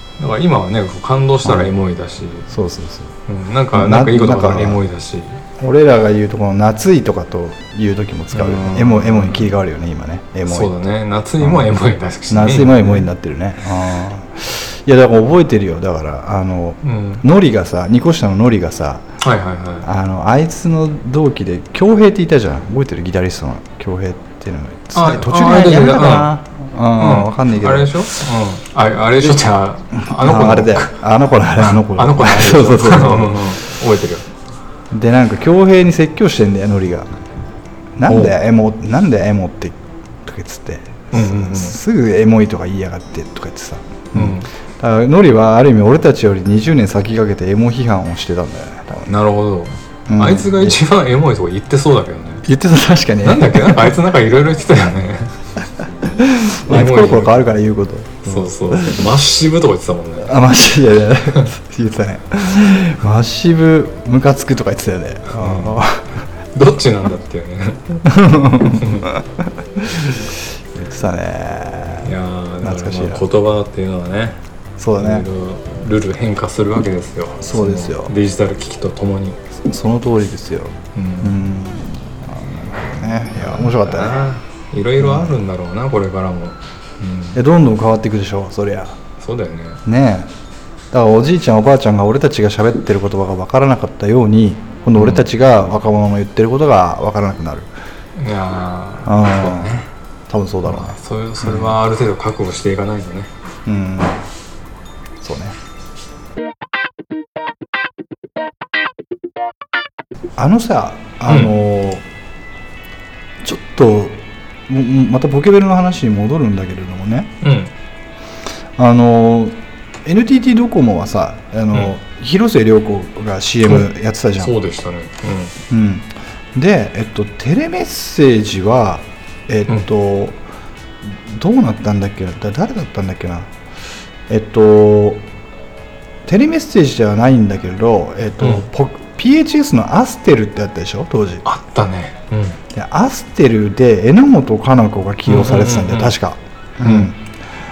だから今はねこう感動したらエモいだし、そうそうそううんなんかななんかいいことがあったらなエんかモいだし俺らが言うとこの夏いとかという時も使うよね、うんエモエモに切り替わるよね今ねエモいそうだね夏にもエモいだし、ね、夏いもエモいになってるね、あーいやだから覚えてるよだからあのうんノリがさ二個下のノリがさはいはいはあのあいつの同期で恭平っていたじゃん覚えてるギタリストの恭平っていうのあ途中ああれでだやよねめたかいなうん、わかんないけどあれでしょ、うん、ああれでしょじゃああの子のあれだよあの子のあれあの子の あの子のあれでし そょうそうそんんんう覚えてるよでなんか恭平に説教してんだよノリがなんだよエモなんだよエモってとか言ってて、うんうんうんすぐエモいとか言いやがってとか言ってさうんだからノリはある意味俺たちより20年先駆けてエモ批判をしてたんだよね多分なるほど、うんあいつが一番エモいとこ言ってそうだけどね言ってた確かになんだっけなんかあいつなんかいろいろ言ってたよね まあコロコロ変わるるから言うことそうそうマッシブとか言ってたもんねあマッシブいや いや言ってたねマッシブムカつくとか言ってたよね、あどっちなんだっていうねー言ってたねいやーだ懐かしいならまあ言葉っていうのはねそうだねいろいろルール変化するわけですよそうですよのデジタル機器とともに、その通りですようんうんあなるほどねいや面白かったねあーいろいろあるんだろうな、これからも、うん、えどんどん変わっていくでしょそりゃそうだよねねえだからおじいちゃんおばあちゃんが俺たちが喋ってる言葉が分からなかったように今度俺たちが若者の言ってることが分からなくなる、いやーああ多分そうだろうなそれそれはある程度覚悟していかないとね、うんそうねあのさあのーちょっとももまたボケベルの話に戻るんだけれどもね、うんあの NTT ドコモはさあの、広末涼子が CM やってたじゃん、そうでしたねうんで、えっと、テレメッセージは、えっとどうなったんだっけだ誰だったんだっけなえっとテレメッセージではないんだけど、えっとうんポ PHS のアステルってあったでしょ当時あったねうんでアステルで榎本かな子が起用されてたんだよ、うんうんうん確か、うん